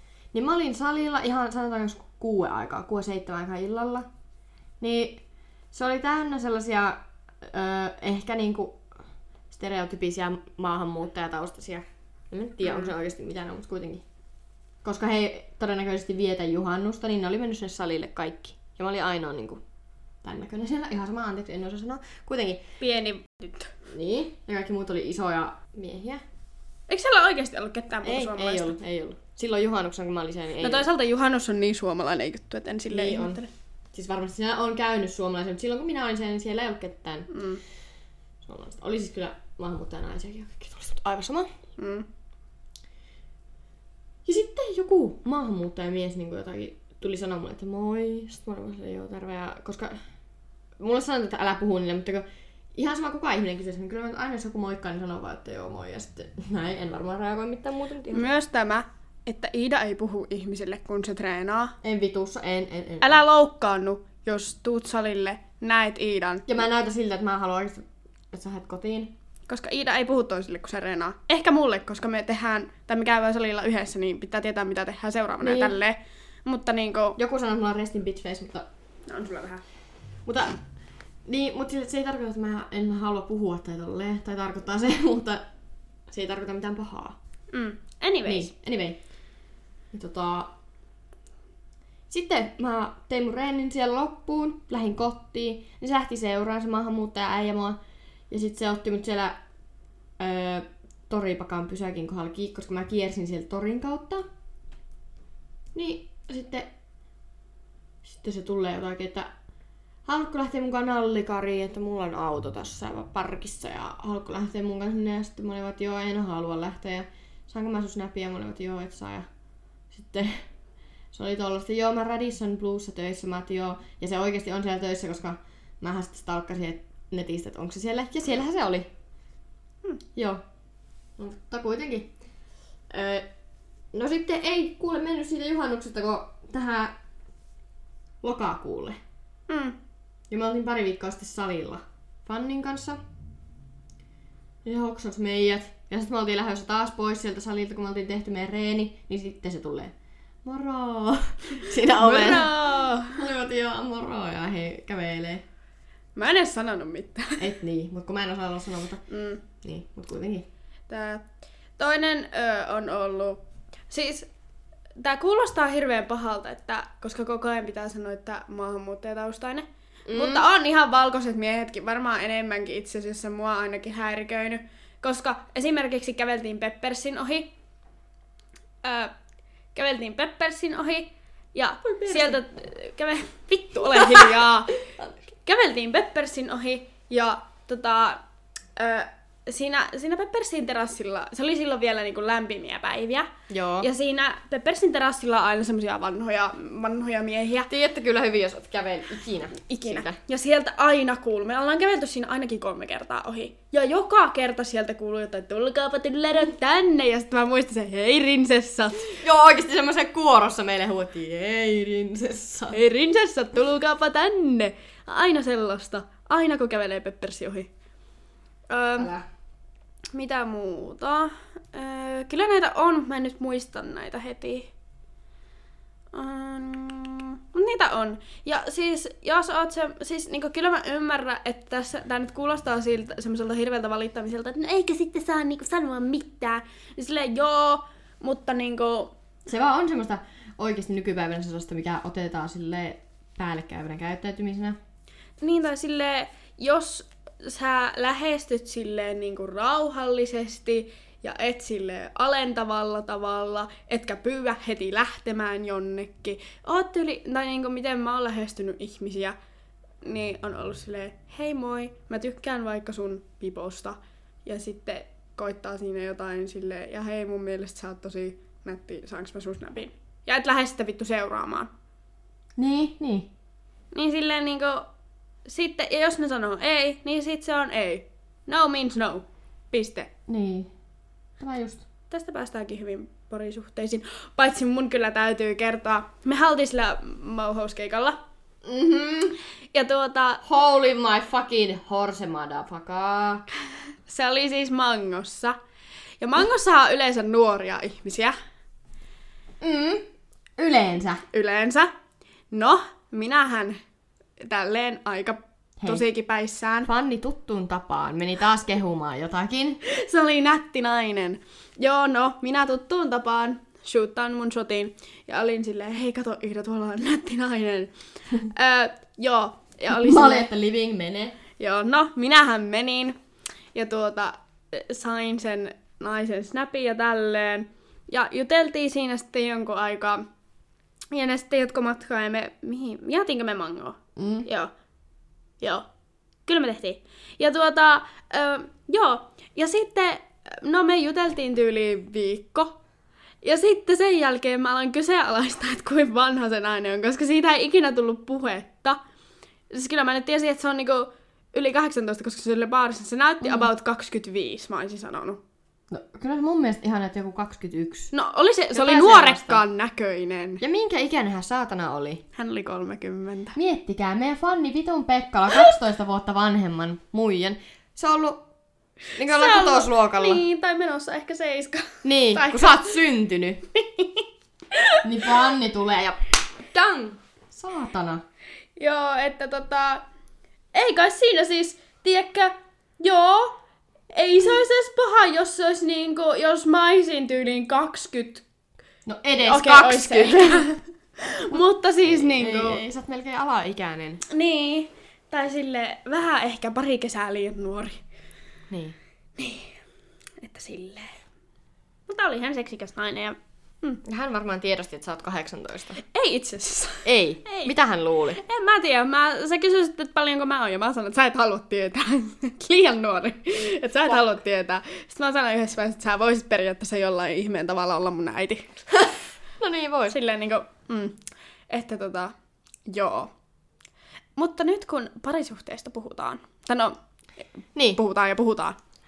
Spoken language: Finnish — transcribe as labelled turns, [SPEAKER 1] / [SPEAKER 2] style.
[SPEAKER 1] Niin mä olin salilla ihan sanotaan jos kuue aikaa, kuue seitsemän aikaa illalla. Niin se oli täynnä sellaisia ö, ehkä niinku stereotypisiä maahanmuuttajataustaisia. En mä nyt tiedä, onko se oikeasti mitään, mutta kuitenkin. Koska he ei todennäköisesti vietä juhannusta, niin ne oli mennyt sinne salille kaikki. Ja mä olin ainoa niinku tämän näköinen siellä. Ihan sama, anteeksi, en osaa sanoa. Kuitenkin.
[SPEAKER 2] Pieni tyttö.
[SPEAKER 1] Niin. Ja kaikki muut oli isoja miehiä.
[SPEAKER 2] Eikö siellä oikeasti ollut ketään muuta
[SPEAKER 1] Ei, ei
[SPEAKER 2] suomalaista?
[SPEAKER 1] ollut, ei ollut. Silloin juhannuksena, kun mä olin siellä, niin ei
[SPEAKER 2] No
[SPEAKER 1] ollut.
[SPEAKER 2] toisaalta juhannus on niin suomalainen juttu, että en silleen
[SPEAKER 1] Niin on.
[SPEAKER 2] ihmettele.
[SPEAKER 1] Siis varmasti siellä on käynyt suomalaisia, mutta silloin kun minä olin siellä, niin siellä ei ollut ketään mm. suomalaista. Oli siis kyllä maahanmuuttajanaisiakin ja kaikki tuollaiset, mutta aivan sama.
[SPEAKER 2] Mm.
[SPEAKER 1] Ja sitten joku maahanmuuttajamies niin jotakin tuli sanoa mulle, että moi. Sitten mä olin vaan silleen, joo, terve. Ja koska mulle sanotaan, että älä puhu niille, mutta kun ihan sama kuka ihminen kyseessä, niin kyllä mä nyt aina jos joku moikkaa, niin sanon vaan, että joo, moi. Ja sitten näin, en varmaan reagoi mitään muuta, mutta ihan-
[SPEAKER 2] Myös tämä, että Iida ei puhu ihmisille, kun se treenaa.
[SPEAKER 1] en vitussa, en, en, en.
[SPEAKER 2] Älä loukkaannu, jos tuut salille, näet Iidan.
[SPEAKER 1] Ja mä näytän siltä, että mä haluan oikeasti, että sä lähdet kotiin.
[SPEAKER 2] Koska Iida ei puhu toisille, kun se treenaa. Ehkä mulle, koska me tehdään, tai me käydään salilla yhdessä, niin pitää tietää, mitä tehdään seuraavana
[SPEAKER 1] Niin.
[SPEAKER 2] ja tälleen. Mutta niinku...
[SPEAKER 1] Joku sanoi, että mulla on restin bitch face, mutta
[SPEAKER 2] No, On sulla vähän.
[SPEAKER 1] Mutta, niin, mutta se, se ei tarkoita, että mä en halua puhua tai tolleen, tai tarkoittaa se, mutta se ei tarkoita mitään pahaa.
[SPEAKER 2] Mm. Anyways.
[SPEAKER 1] Niin, anyway. Ja tota... Sitten mä tein mun reenin siellä loppuun, lähin kotiin, niin se lähti seuraan se maahanmuuttaja äijä mua. Ja sitten se otti mut siellä öö, toripakan pysäkin kohdalla kiinni, koska mä kiersin sieltä torin kautta. Niin sitten, sitten se tulee jotakin, että haluatko lähteä mukaan nallikariin, että mulla on auto tässä parkissa ja haluatko lähteä mukaan sinne ja sitten mä olin, vaan, että joo en halua lähteä ja saanko mä sun snapia ja mä olin, vaan, että joo et saa ja sitten se oli tollaista, joo mä Radisson Bluessa töissä, mä että joo ja se oikeasti on siellä töissä, koska mähän sitten stalkkasin et- netistä, että onko se siellä ja siellähän se oli. Hmm. Joo. No, mutta kuitenkin. Öö, no sitten ei kuule mennyt siitä juhannuksesta, kun tähän lokakuulle.
[SPEAKER 2] Mm.
[SPEAKER 1] Ja me oltiin pari viikkoa sitten salilla. Fannin kanssa. Ja se hoksas meidät. Ja sitten me oltiin lähdössä taas pois sieltä salilta, kun me oltiin tehty meidän reeni, niin sitten se tulee. Moro! Siinä ovella. Moro! Me oltiin jo moro ja he kävelee.
[SPEAKER 2] Mä en edes sanonut mitään.
[SPEAKER 1] Et niin, mutta kun mä en osaa olla sanoa, mutta
[SPEAKER 2] Mm.
[SPEAKER 1] niin, mutta kuitenkin.
[SPEAKER 2] Tää. Toinen ö, on ollut... Siis tämä kuulostaa hirveän pahalta, että, koska koko ajan pitää sanoa, että maahanmuuttajataustainen. Mm. Mutta on ihan valkoiset miehetkin, varmaan enemmänkin itse asiassa mua ainakin häiriköinyt. Koska esimerkiksi käveltiin Peppersin ohi. Ö, käveltiin Peppersin ohi. Ja sieltä käve... Vittu, ole hiljaa! käveltiin Peppersin ohi ja tota, ö, siinä, siinä Peppersin terassilla, se oli silloin vielä niinku lämpimiä päiviä.
[SPEAKER 1] Joo.
[SPEAKER 2] Ja siinä Peppersin terassilla on aina semmoisia vanhoja, vanhoja miehiä.
[SPEAKER 1] tiedätte kyllä hyvin, jos oot kävellyt ikinä.
[SPEAKER 2] Ikinä.
[SPEAKER 1] Siitä.
[SPEAKER 2] Ja sieltä aina kuuluu. Me ollaan kävelty siinä ainakin kolme kertaa ohi. Ja joka kerta sieltä kuuluu jotain, tulkaapa tylleröt tänne. Ja sitten mä muistin sen, hei rinsessat,
[SPEAKER 1] Joo, oikeesti semmoisen kuorossa meille huutiin, ei rinsessa.
[SPEAKER 2] hei rinsessat, tulkaapa tänne. Aina sellaista. Aina kun kävelee Peppersi ohi. Öm,
[SPEAKER 1] Älä.
[SPEAKER 2] Mitä muuta? Öö, kyllä näitä on, mutta mä en nyt muista näitä heti. Mm, niitä on. Ja siis, jos oot se, siis niinku, kyllä mä ymmärrän, että tässä, tää nyt kuulostaa siltä, semmoiselta hirveältä valittamiselta, että no eikä sitten saa niinku, sanoa mitään. Niin silleen joo, mutta niinku,
[SPEAKER 1] Se vaan on semmoista oikeasti nykypäivänä sellaista, mikä otetaan sille päällekkäivänä käyttäytymisenä.
[SPEAKER 2] Niin tai silleen, jos sä lähestyt silleen niinku rauhallisesti ja et silleen alentavalla tavalla, etkä pyydä heti lähtemään jonnekin. Oot yli, tai niinku miten mä oon lähestynyt ihmisiä, niin on ollut silleen, hei moi, mä tykkään vaikka sun piposta. Ja sitten koittaa siinä jotain silleen, ja hei mun mielestä sä oot tosi nätti, saanko mä sun snapin? Ja et lähde sitä vittu seuraamaan.
[SPEAKER 1] Niin, niin.
[SPEAKER 2] Niin silleen niinku... Sitten, ja jos ne sanoo ei, niin sit se on ei. No means no. Piste.
[SPEAKER 1] Niin. Tämä just.
[SPEAKER 2] Tästä päästäänkin hyvin parisuhteisiin. Paitsi mun kyllä täytyy kertoa. Me haltiin sillä mauhauskeikalla.
[SPEAKER 1] Mm-hmm.
[SPEAKER 2] Ja tuota,
[SPEAKER 1] Holy my fucking horse motherfucker.
[SPEAKER 2] se oli siis Mangossa. Ja Mangossa on yleensä nuoria ihmisiä.
[SPEAKER 1] Mm. Yleensä.
[SPEAKER 2] Yleensä. No, minähän tälleen aika
[SPEAKER 1] Hei.
[SPEAKER 2] tosikin päissään.
[SPEAKER 1] Fanni tuttuun tapaan meni taas kehumaan jotakin.
[SPEAKER 2] Se oli nätti nainen. Joo, no, minä tuttuun tapaan shoottaan mun shotin. Ja olin silleen, hei kato Iida, tuolla on nätti nainen. öö, joo, ja oli
[SPEAKER 1] Mä olin,
[SPEAKER 2] silleen,
[SPEAKER 1] että living menee.
[SPEAKER 2] joo, no, minähän menin. Ja tuota, sain sen naisen snapin ja tälleen. Ja juteltiin siinä sitten jonkun aikaa. Ja ne sitten jatko matkaa ja me, mihin, jätiinkö me mangoa?
[SPEAKER 1] Mm.
[SPEAKER 2] Joo. Joo. Kyllä me tehtiin. Ja tuota, ö, joo. Ja sitten, no me juteltiin tyyliin viikko. Ja sitten sen jälkeen mä aloin kyseenalaistaa, että kuinka vanha se nainen on, koska siitä ei ikinä tullut puhetta. Siis kyllä mä nyt tiesin, että se on niinku yli 18, koska se oli baarissa. Se näytti mm. about 25, mä olisin sanonut.
[SPEAKER 1] No, kyllä se mun mielestä ihan, että joku 21.
[SPEAKER 2] No oli se, se oli
[SPEAKER 1] Jotain
[SPEAKER 2] nuorekkaan näköinen.
[SPEAKER 1] Ja minkä ikäinen hän saatana oli?
[SPEAKER 2] Hän oli 30.
[SPEAKER 1] Miettikää, meidän fanni vitun Pekkala 12 vuotta vanhemman muijan. Se on ollut niin kuin ollaan kutosluokalla. Niin,
[SPEAKER 2] Niin, tai menossa ehkä seiska.
[SPEAKER 1] niin
[SPEAKER 2] tai-
[SPEAKER 1] kun sä oot syntynyt. niin fanni tulee ja... Dang! Saatana.
[SPEAKER 2] Joo, että tota... Ei kai siinä siis, tiedäkö, joo, ei se olisi edes paha, jos se olisi niinku, jos mä olisin tyyliin 20.
[SPEAKER 1] No edes
[SPEAKER 2] Okei,
[SPEAKER 1] okay,
[SPEAKER 2] ois se
[SPEAKER 1] 20.
[SPEAKER 2] Mutta siis niinku...
[SPEAKER 1] Ei, ei, sä oot melkein alaikäinen.
[SPEAKER 2] Niin, tai sille vähän ehkä pari kesää liian nuori.
[SPEAKER 1] Niin.
[SPEAKER 2] Että silleen. Mutta oli hän seksikäs nainen ja...
[SPEAKER 1] Hän varmaan tiedosti, että sä oot 18.
[SPEAKER 2] Ei itse asiassa.
[SPEAKER 1] Ei.
[SPEAKER 2] Ei.
[SPEAKER 1] Mitä hän luuli?
[SPEAKER 2] En mä tiedä, mä, sä kysyisit, että paljonko mä oon, ja mä sanoin, että sä et halua tietää. Liian nuori, että sä et halua tietää. Sitten mä sanoin yhdessä vaiheessa, että sä voisit periaatteessa jollain ihmeen tavalla olla mun äiti.
[SPEAKER 1] No niin, voi.
[SPEAKER 2] Silleen niinku, mm, että tota, joo. Mutta nyt kun parisuhteista puhutaan, tai no,
[SPEAKER 1] Niin.
[SPEAKER 2] puhutaan ja puhutaan.